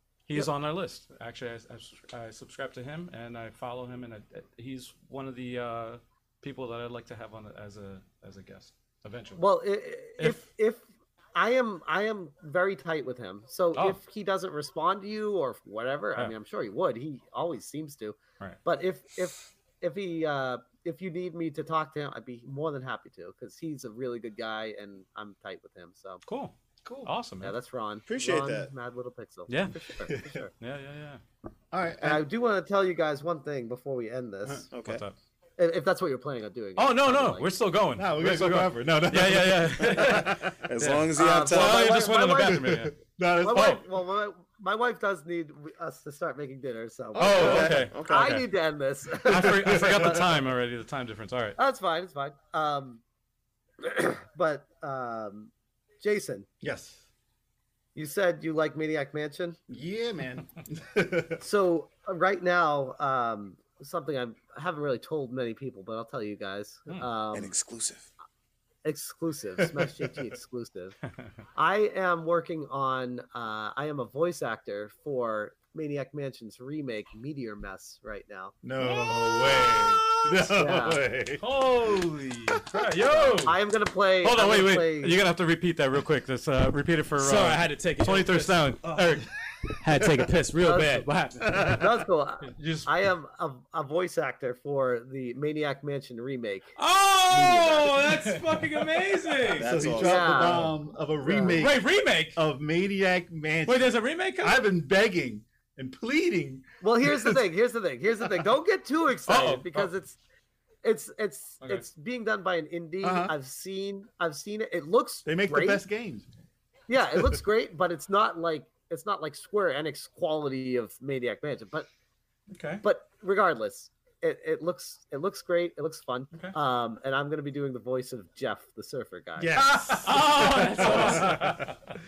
He is on our list. Actually, I, I subs- I subscribe to him and I follow him, and I, uh, he's one of the uh, people that I'd like to have on as a as a guest eventually. Well, i- i- if if I am I am very tight with him, so Oh. if he doesn't respond to you or whatever, Yeah. I mean, I'm sure he would. He always seems to. Right. But if if if he uh, if you need me to talk to him, I'd be more than happy to because he's a really good guy and I'm tight with him. So cool, Cool. awesome, yeah, man. that's Ron. Appreciate Ron, that. Mad Little Pixel. Yeah. for sure, for sure. Yeah, yeah, yeah. All right. And I do want to tell you guys one thing before we end this, Okay. What's up? i- if that's what you're planning on doing. Oh no, I'd be no, like- we're still going. No, we're we're gonna still go going. forever. No, no. Yeah, yeah, yeah. As Yeah. long as you Uh, have time. well, my you wife- just went my in the wife- bathroom. yeah. No, that's My fine. wife, well, my, my wife does need us to start making dinner, so Oh, okay. Okay. I Okay. need to end this. I, for, I forgot the time already. The time difference. All right. That's fine. It's fine. Um, but um, Jason, Yes. you said you like Maniac Mansion. Yeah, man. So uh, right now, um, something I'm, I haven't really told many people, but I'll tell you guys. Hmm. An Um, exclusive. exclusive, Smash JT exclusive. I am working on. Uh, I am a voice actor for Maniac Mansion's remake, Meteor Mess, right now. no way. No Yeah. way. Holy crap. Yo. I am gonna play. Hold I'm on. Wait, gonna wait. play- You're gonna have to repeat that real quick. This uh, repeat it for uh, Sorry, I had to take a 23rd piss. sound. Eric, Er, Had to take a piss real That's- bad. What happened? That's cool. you just I am a, a voice actor for the Maniac Mansion remake. Oh, that's fucking amazing. That's so he awesome. dropped Yeah. the bomb of a remake Wait, remake? of Maniac Mansion. Wait, there's a remake coming? I've been begging and pleading. Well, here's the thing. Here's the thing. Here's the thing. Don't get too excited Uh-oh. because it's it's it's Okay. it's being done by an indie. Uh-huh. I've seen I've seen it. It looks They make great. the best games. Yeah, it looks great, but it's not like it's not like Square Enix quality of Maniac Mansion. But okay. but regardless, it, it looks it looks great. It looks fun. Okay. Um, and I'm gonna be doing the voice of Jeff, the surfer guy. Yes. Oh, that's awesome. I